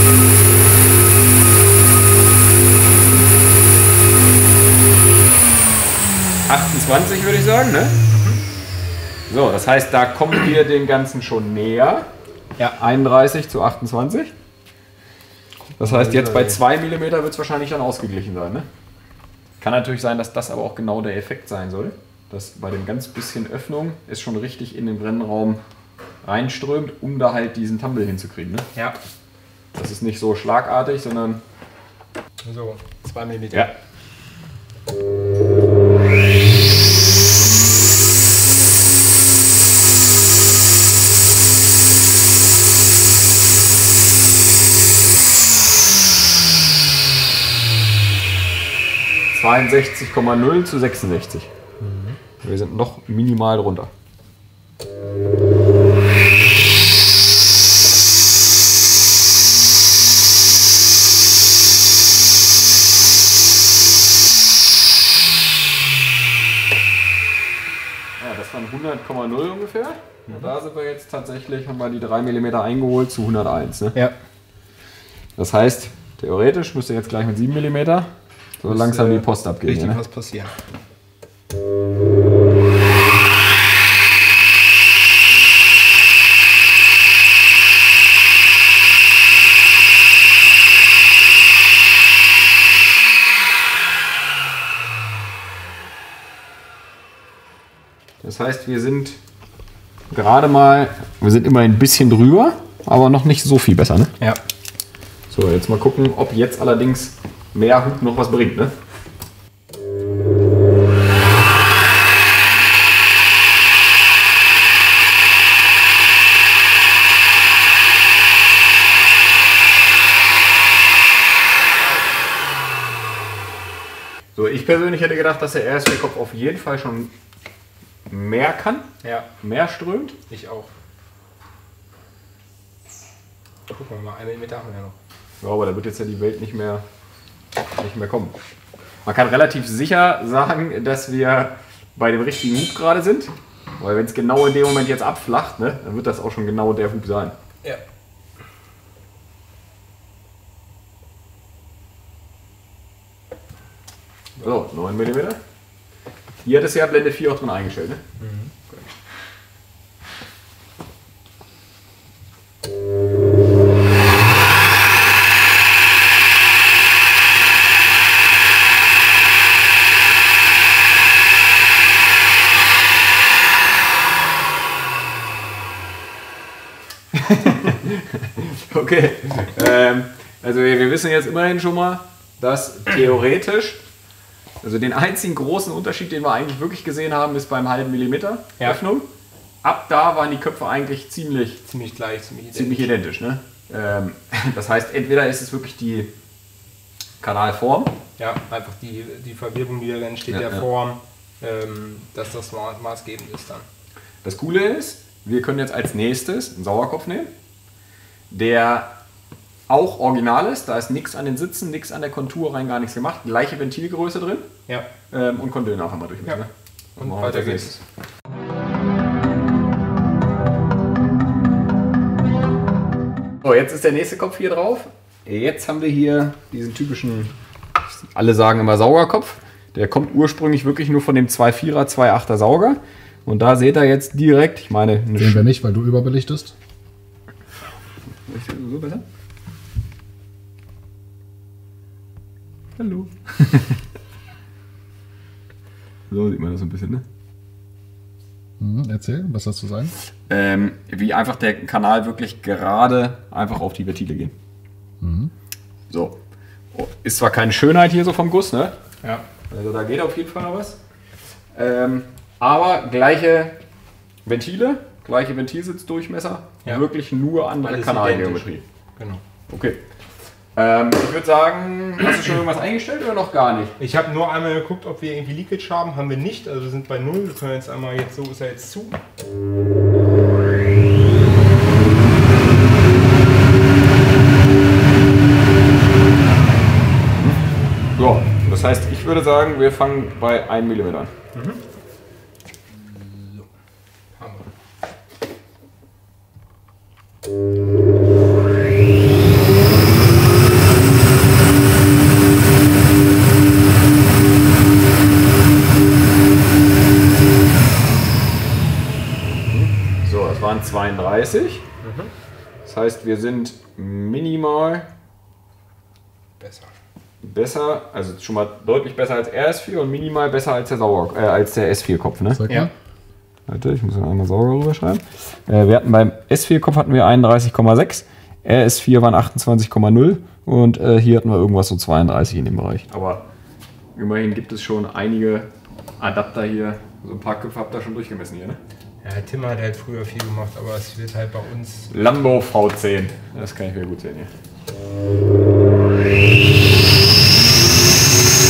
würde ich sagen, ne? So, das heißt, da kommen wir den Ganzen schon näher. Ja. 31 zu 28. Das heißt, jetzt bei 2 mm wird es wahrscheinlich dann ausgeglichen sein. Ne? Kann natürlich sein, dass das aber auch genau der Effekt sein soll. Dass bei dem ganz bisschen Öffnung es schon richtig in den Brennraum reinströmt, um da halt diesen Tumble hinzukriegen. Ne? Ja. Das ist nicht so schlagartig, sondern So, 2 mm. ja. ...62,0 zu 66. Wir sind noch minimal runter. Das waren 100,0 ungefähr. Und da sind wir jetzt tatsächlich, haben wir die 3 mm eingeholt zu 101. Ne? Ja. Das heißt, theoretisch müsste jetzt gleich mit 7 mm so langsam die Post abgehen. Richtig Ne? was passieren. Das heißt, wir sind gerade mal, wir sind immer ein bisschen drüber, aber noch nicht so viel besser. Ne? Ja. So, jetzt mal gucken, ob jetzt allerdings mehr Hub noch was bringt. Ne? So, ich persönlich hätte gedacht, dass der RSW-Kopf auf jeden Fall schon mehr kann, Ja, mehr strömt. ich auch. Gucken wir mal, 1 mm haben wir ja noch. Ja, aber da wird jetzt ja die Welt nicht mehr, nicht mehr kommen. Man kann relativ sicher sagen, dass wir bei dem richtigen Hub gerade sind. Weil wenn es genau in dem Moment jetzt abflacht, ne, dann wird das auch schon genau der Hub sein. Ja. So, 9 mm. Hier hat es ja Blende 4 auch drin eingestellt. Ne? Okay. Ähm, also wir, wir wissen jetzt immerhin schon mal, dass theoretisch, also den einzigen großen Unterschied, den wir eigentlich wirklich gesehen haben, ist beim halben Millimeter Ja. Öffnung. Ab da waren die Köpfe eigentlich ziemlich, Ziemlich gleich, ziemlich identisch. ziemlich identisch. Ne? Ähm, das heißt, entweder ist es wirklich die Kanalform, Ja, einfach die, die Verwirrung, die da entsteht, Ja, der ja. Form, ähm, dass das ma- maßgebend ist dann. Das Coole ist, wir können jetzt als nächstes einen Sauerkopf nehmen, der auch original ist. Da ist nichts an den Sitzen, nichts an der Kontur rein, gar nichts gemacht. Gleiche Ventilgröße drin Ja. ähm, und Kondil nachher mal durchmischen. Ja. Ne? Und wir weiter geht's. So, jetzt ist der nächste Kopf hier drauf. Jetzt haben wir hier diesen typischen, alle sagen immer Saugerkopf. Der kommt ursprünglich wirklich nur von dem 2,4er, 2,8er Sauger. Und da seht ihr jetzt direkt, ich meine, eine Sehen wir nicht, weil du überbelichtest. So besser? Hallo. so sieht man das so ein bisschen, ne? Mhm, erzähl, was hast du sagen? Ähm, wie einfach der Kanal wirklich gerade einfach auf die Ventile gehen. So. Oh, Ist zwar keine Schönheit hier so vom Guss, ne? Ja. Also da geht auf jeden Fall noch was. Ähm, aber gleiche Ventile, gleiche Ventilsitzdurchmesser, Ja. wirklich nur andere Kanalgeometrie. Genau. Okay. Ähm, ich würde sagen, hast du schon irgendwas eingestellt oder noch gar nicht? Ich habe nur einmal geguckt, ob wir irgendwie Leakage haben. Haben wir nicht. Also wir sind bei null. Wir können jetzt einmal jetzt so ist er jetzt zu. So, das heißt, ich würde sagen, wir fangen bei 1 mm an. Haben 34. Das heißt, wir sind minimal Besser. besser, also schon mal deutlich besser als RS4 und minimal besser als der, Sauer, äh, als der S4-Kopf. Ne? Sag Ja. Warte, ich muss noch einmal sauber rüberschreiben. Äh, wir hatten beim S4-Kopf hatten wir 31,6, RS4 waren 28,0 und äh, hier hatten wir irgendwas so 32 in dem Bereich. Aber immerhin gibt es schon einige Adapter hier. So ein paar Köpfe habt ihr schon durchgemessen hier, ne? Ja, Tim hat halt früher viel gemacht, aber es wird halt bei uns. Lambo V10. Das kann ich mir gut sehen hier.